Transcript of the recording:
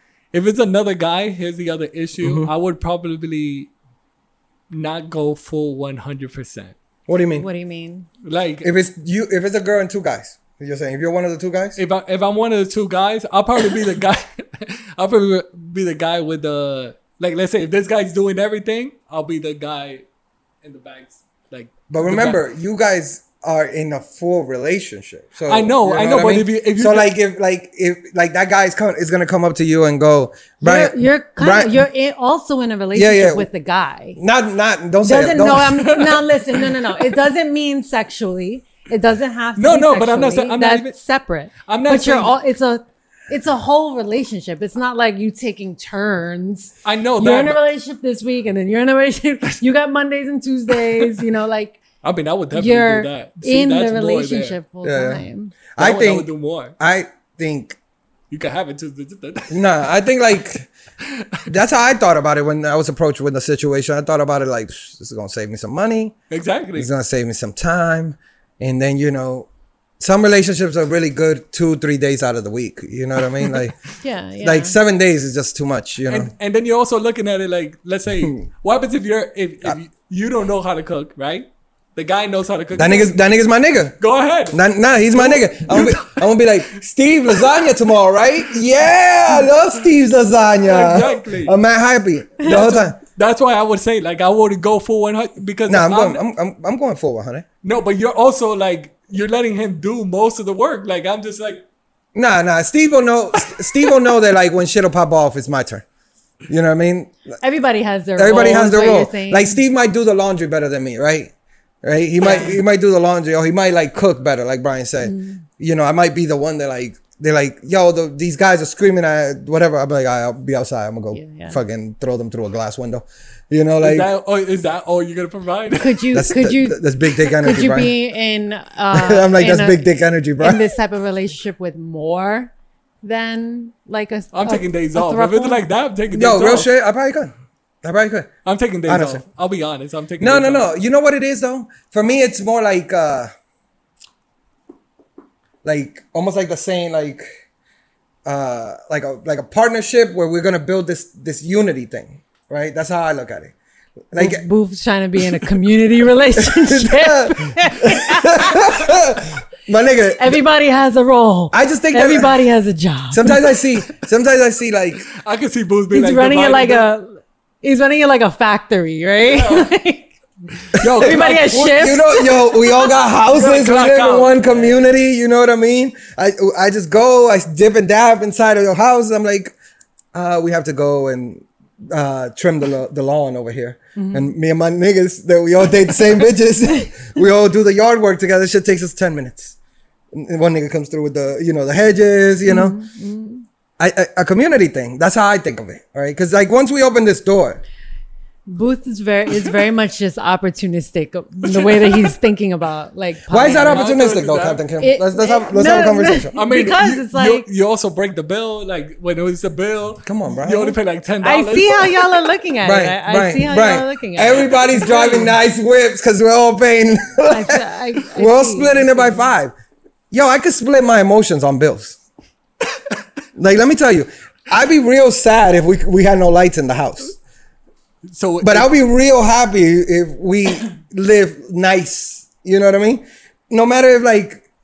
If it's another guy, here's the other issue. I would probably not go full 100. percent what do you mean? What do you mean? Like if it's you, if it's a girl and two guys, you're saying if you're one of the two guys, if I if I'm one of the two guys, I'll probably be the guy. I'll probably be the guy with the like. Let's say if this guy's doing everything, I'll be the guy in the back. Like, But the remember, back. you guys are in a full relationship. So I know, I know, what but if you- if you so just- like if like if like that guy's coming is gonna come up to you and go, You're, Brian, you're kind Brian- of you're in, also in a relationship yeah. with the guy. not not don't say Doesn't it. no. Don't, I'm now. Listen, no, no, no. It doesn't mean sexually. It doesn't have to. No, be no, but I'm not sexually. sa- I'm not That's even- separate. I'm not But you're saying- all. It's a. It's a whole relationship. It's not like you taking turns. I know you're that. in a but- relationship this week and then you're in a relationship you got mondays and tuesdays you know like I mean, I would definitely You're do that. See, in that's the more there. relationship full Yeah. time. That one I I would think do more. I think You can have it too. No, I think like that's how I thought about it when I was approached with the situation. I thought about it like "Psh, this is gonna save me some money, exactly. it's gonna save me some time, and then you know, some relationships are really good two three days out of the week. You know what I mean? Like Yeah, yeah. like seven days is just too much. You know? and, and then you're also looking at it like, let's say, what happens if you're if, if you, you don't know how to cook, right? The guy knows how to cook. that nigga's that nigga's my nigga. Go ahead. Nah, nah, he's my nigga. I'm gonna, be, I'm gonna be like Steve lasagna tomorrow, right? Yeah, I love Steve's lasagna. Exactly. I'm mad happy the whole time. That's why I would say like I would go for one hundred because No, if I'm going. I'm- I'm, I'm, I'm going forward, honey. no, but you're also like you're letting him do most of the work. Like I'm just like Nah, nah. Steve will know. Steve will know that like when shit'll pop off, it's my turn. You know what I mean? Everybody has their Everybody role, has is their what you're role. saying. Like Steve might do the laundry better than me, right? Right? He might he might do the laundry, or he might like cook better, like Brian said. Mm. You know, I might be the one that like they're like, yo, the, these guys are screaming at whatever. I'm like, "All right, I'll be outside. I'm gonna go Yeah, yeah. fucking throw them through a glass window. You know, like is that oh, is that all you're gonna provide? could you that's could that- you that's big dick energy, could you Brian. be in uh I'm like, in that's a- big dick energy, bro. in this type of relationship with more than like a I'm a- taking days a off. If it's thruple? like that, I'm taking days Yo, real off. shit. I probably could. I probably could. I'm taking days Honestly. off. I'll be honest. I'm taking No, days no, off. no. You know what it is though? For me, it's more like uh like almost like the saying like uh like a like a partnership where we're gonna build this this unity thing, right? That's how I look at it. Like Boof's trying to be in a community relationship. my nigga, Everybody has a role. I just think that- everybody has a job. sometimes I see sometimes I see like I can see Booze being he's like running it dividing like the- a he's running it like a factory, right? Like, yo. everybody has shifts. you know, yo, we all got houses. We Clock live out. in one community. You know what I mean? I I just go, I dip and dab inside of your house. I'm like, uh, we have to go and uh, trim the lo- the lawn over here. Mm-hmm. And me and my niggas that we all date the same bitches. we all do the yard work together. Shit takes us ten minutes. And one nigga comes through with the you know the hedges. You know. Mm-hmm. I, I, a community thing. That's how I think of it, right? Because like once we open this door, Booth is very is very much just opportunistic uh, the way that he's thinking about like why is that polyamorous. opportunistic though, It- Captain Kim? it- let's let's have let's no, have a no. conversation. I mean, Because you, it's like- you, you also break the bill. Like when it was the bill, Come on, bro. you only pay like ten I dollars. see how y'all are looking at Brian, it. I, I Brian, see how Brian. y'all are looking at it. Everybody's driving nice whips because we're all paying. I see- I- I we're all see. splitting it by five. Yo, I could split my emotions on bills. like, let me tell you, I'd be real sad if we we had no lights in the house, So, but I'll be real happy if we live nice. You know what I mean? No matter if like,